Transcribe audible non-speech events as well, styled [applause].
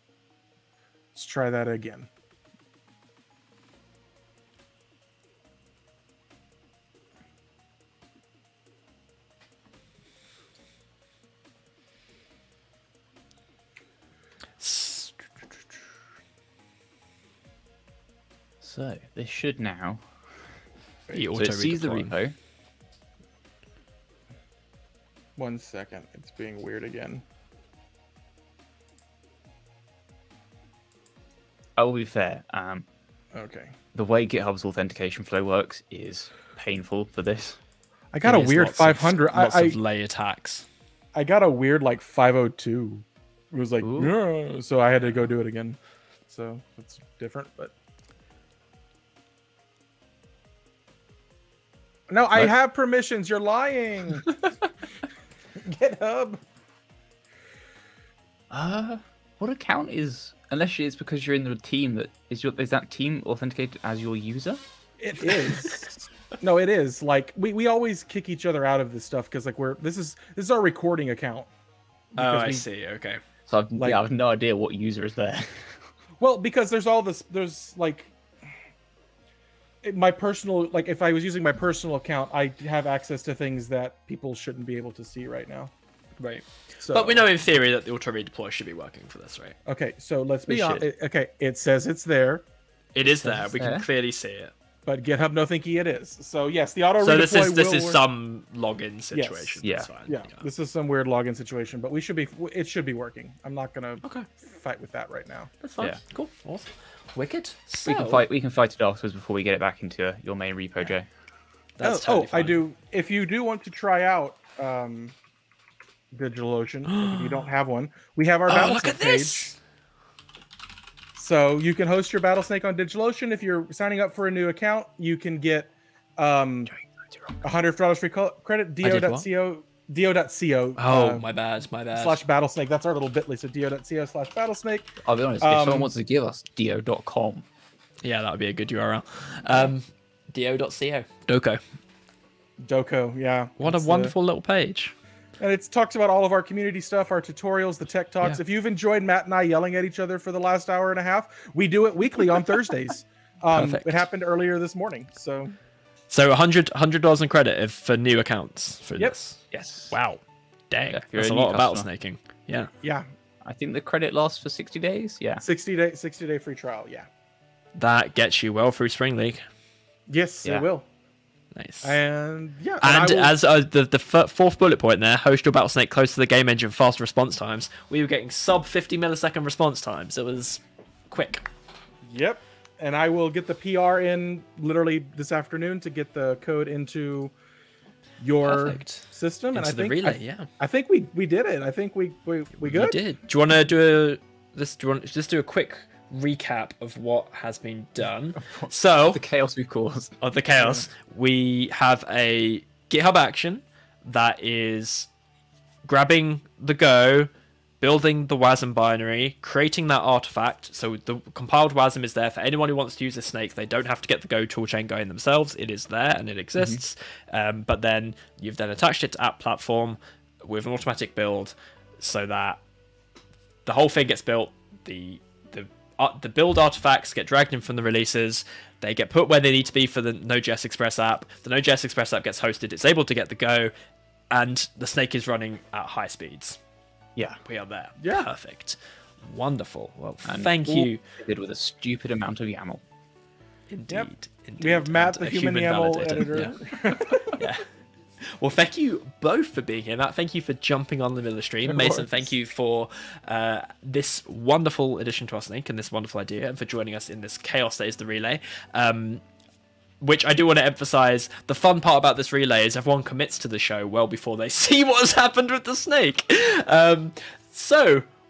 Let's try that again. So this should now. The So it sees the repo. One second. It's being weird again. I will be fair. Um, Okay. the way GitHub's authentication flow works is painful for this. I got a weird lots of- 500. Lots I, I, of lay attacks. I got a weird like 502. It was like, Ooh. So I had to go do it again. So it's different, but no, I have permissions. You're lying. [laughs] GitHub. Uh, what account is? Unless it's because you're in the team that is your is that team authenticated as your user? It is. [laughs] no, it is. Like we, we always kick each other out of this stuff because like we're this is this is our recording account. Oh, I we- see. Okay. So I've, Like- yeah, I have no idea what user is there. [laughs] Well, because there's all this there's like it- my personal like if I was using my personal account, I have access to things that people shouldn't be able to see right now. Right. So But we know in theory that the auto redeploy should be working for this, right? Okay, so let's be on. should. Okay, it says it's there, It is Says there. it's We can clearly see it. but GitHub no thinky it is. So yes, the auto So this redeploy is this is work. some login situation. Yeah. That's fine. Yeah, this is some weird login situation, but we should be. It should be working. I'm not gonna Okay. fight with that right now. That's fine. Yeah. Cool. Awesome. Wicked. So, We can fight. We can fight it afterwards before we get it back into your main repo, Jay. That's oh, totally oh, I do. If you do want to try out um, DigitalOcean, if you don't have one, we have our Oh, Battlesnake look at page. this. So you can host your Battlesnake on DigitalOcean. If you're signing up for a new account, you can get um, $100 free co- credit. Do.co. Do.co. Oh, uh, my bad, my bad. slash Battlesnake. That's our little bit.ly. So do.co slash Battlesnake. I'll be honest, if Um, someone wants to give us do.com, Yeah, that would be a good URL. Um, do.co. Doko. Doko. Yeah. What a It's, uh, wonderful little page. And it talks about all of our community stuff, our tutorials, the tech talks. Yeah. If you've enjoyed Matt and I yelling at each other for the last hour and a half, we do it weekly on Thursdays. [laughs] Um, Perfect. it happened earlier this morning. So So 100 $100 in credit if, for new accounts for Yep. this. Yes. Wow. Dang. Yeah, That's a a lot of battle snaking. Yeah. yeah, I think the credit lasts for 60 days. Yeah. 60 day 60 day free trial. Yeah. That gets you well through Spring League. Yes, Yeah. it will. Nice. And yeah, and, And will- as uh, the the f- fourth bullet point there, host your Battlesnake close to the game engine, fast response times. We were getting sub 50 millisecond response times. It was quick. yep, and I will get the PR in literally this afternoon to get the code into your Perfect. system. and I the think relay, I, yeah. I think we we did it. I think we we we You good. did. Do you want to do a this? Do you want just do a quick recap of what has been done? [laughs] So The chaos we've caused. of the chaos, we have a GitHub action that is grabbing the Go, building the WASM binary, creating that artifact. So the compiled WASM is there for anyone who wants to use a snake. They don't have to get the Go toolchain going themselves. It is there and it exists. Um, but then you've then attached it to app platform with an automatic build so that the whole thing gets built. The the uh, the build artifacts get dragged in from the releases. They get put where they need to be for the Node.js Express app. The Node.js Express app gets hosted. It's able to get the Go, and the snake is running at high speeds. Yeah. We are there. Yeah. Perfect. Wonderful. Well, And thank you. Did with a stupid amount of YAML. Indeed. indeed. We have Matt, And the a human, YAML validator. editor. Yeah. [laughs] yeah. Well, thank you both for being here. Matt, thank you for jumping on the middle stream. Of Mason, course. thank you for uh, this wonderful addition to our snake and this wonderful idea, and for joining us in this chaos that is the relay. Um, which I do want to emphasize. The fun part about this relay is everyone commits to the show well before they [laughs] see what has happened with the snake. Um, so,